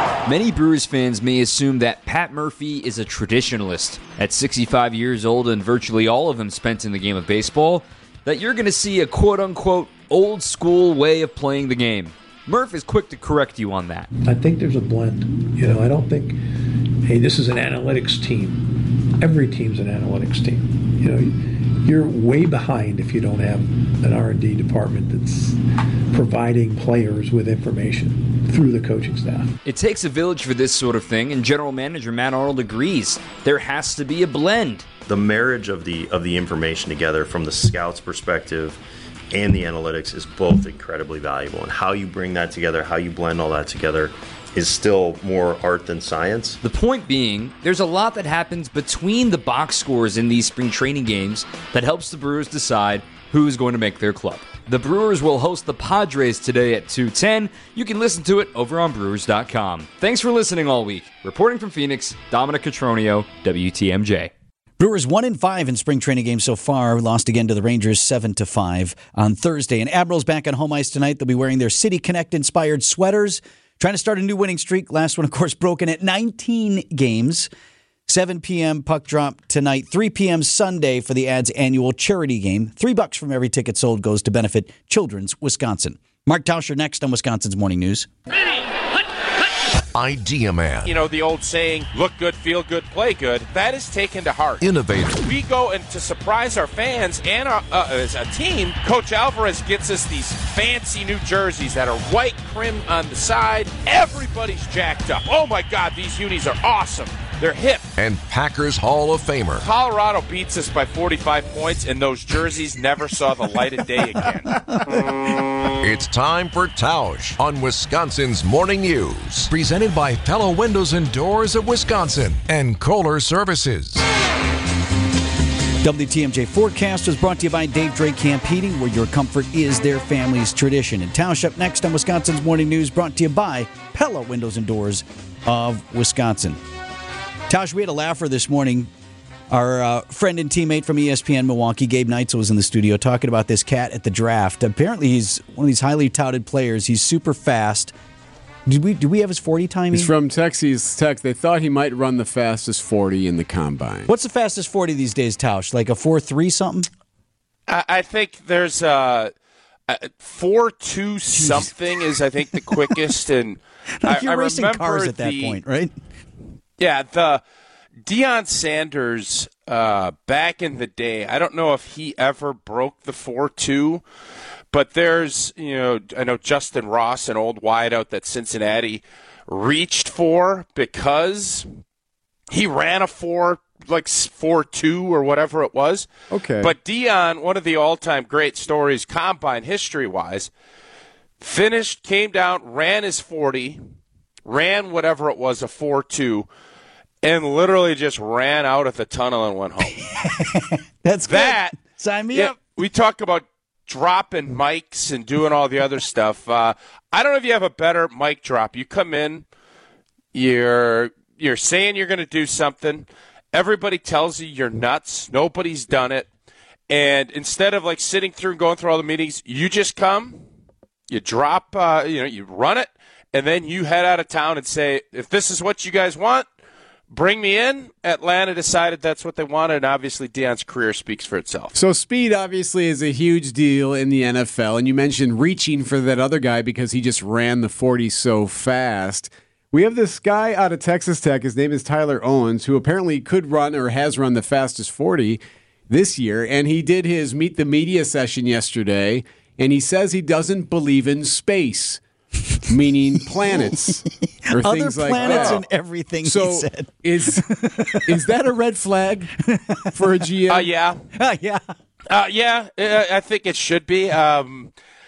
Many Brewers fans may assume that Pat Murphy is a traditionalist. At 65 years old and virtually all of them spent in the game of baseball, that you're going to see a quote unquote old school way of playing the game. Murph is quick to correct you on that. I think there's a blend. You know, I don't think, hey, this is an analytics team. Every team's an analytics team. You know, you're way behind if you don't have an R&D department that's providing players with information through the coaching staff. It takes a village for this sort of thing, and general manager Matt Arnold agrees. There has to be a blend. the marriage of the of the information together from the scouts perspective and the analytics is both incredibly valuable and how you bring that together how you blend all that together is still more art than science. The point being, there's a lot that happens between the box scores in these spring training games that helps the Brewers decide who's going to make their club. The Brewers will host the Padres today at 2:10. You can listen to it over on brewers.com. Thanks for listening all week. Reporting from Phoenix, Dominic Cotroneo, WTMJ. Brewers one in five in spring training games so far. Lost again to the Rangers seven to five on Thursday. And Admirals back on home ice tonight. They'll be wearing their City Connect inspired sweaters, trying to start a new winning streak. Last one, of course, broken at 19 games. 7 p.m. puck drop tonight, 3 p.m. Sunday for the Ads annual charity game. Three bucks from every ticket sold goes to benefit Children's Wisconsin. Mark Tauscher next on Wisconsin's Morning News. Idea Man. You know, the old saying, look good, feel good, play good, that is taken to heart. Innovative. We go and to surprise our fans and our, uh, as a team, Coach Alvarez gets us these fancy new jerseys that are white trim on the side. Everybody's jacked up. Oh my God, these unis are awesome. They're hip. And Packers Hall of Famer. Colorado beats us by 45 points, and those jerseys never saw the light of day again. It's time for Tausch on Wisconsin's Morning News. Presented by Pella Windows and Doors of Wisconsin and Kohler Services. WTMJ forecast was brought to you by Dave Drake Camp Heating, where your comfort is their family's tradition. And Tausch up next on Wisconsin's Morning News, brought to you by Pella Windows and Doors of Wisconsin. Tausch, we had a laugher this morning. Our uh, friend and teammate from ESPN Milwaukee, Gabe Neitzel, was in the studio talking about this cat at the draft. Apparently, he's one of these highly touted players. He's super fast. Did we do we have his forty time? He's from Texas Tech. They thought he might run the fastest 40 in the combine. What's the fastest forty these days, Tausch? Like a four three something? I, I think there's a. Uh, four two something is I think the quickest, and Like I, you're I racing remember cars at that the- point, right? Yeah, the Deion Sanders uh, back in the day. I don't know if he ever broke the four two, but there's you know I know Justin Ross, an old wideout that Cincinnati reached for because he ran a four like four two or whatever it was. Okay. but Deion, one of the all time great stories, combine history wise, finished, came down, ran his forty, ran whatever it was a four two, and literally just ran out of the tunnel and went home. That's that. Sign me yeah, up. We talk about dropping mics and doing all the other stuff. Uh, I don't know if you have a better mic drop. You come in, you're you're saying you're going to do something. Everybody tells you you're nuts. Nobody's done it. And instead of like sitting through and going through all the meetings, you just come, you drop, uh, you know, you run it, and then you head out of town and say, if this is what you guys want, bring me in. Atlanta decided that's what they wanted, and obviously Deion's career speaks for itself. So speed obviously is a huge deal in the NFL, and you mentioned reaching for that other guy because he just ran the 40 so fast. We have this guy out of Texas Tech. His name is Tyler Owens, who apparently could run or has run the fastest 40 this year, and he did his meet the media session yesterday, and he says he doesn't believe in space. Meaning planets or Other things like planets that. and everything he So said. is is that a red flag for a GM? Uh, yeah. yeah. Uh, yeah, I I think it should be. Um,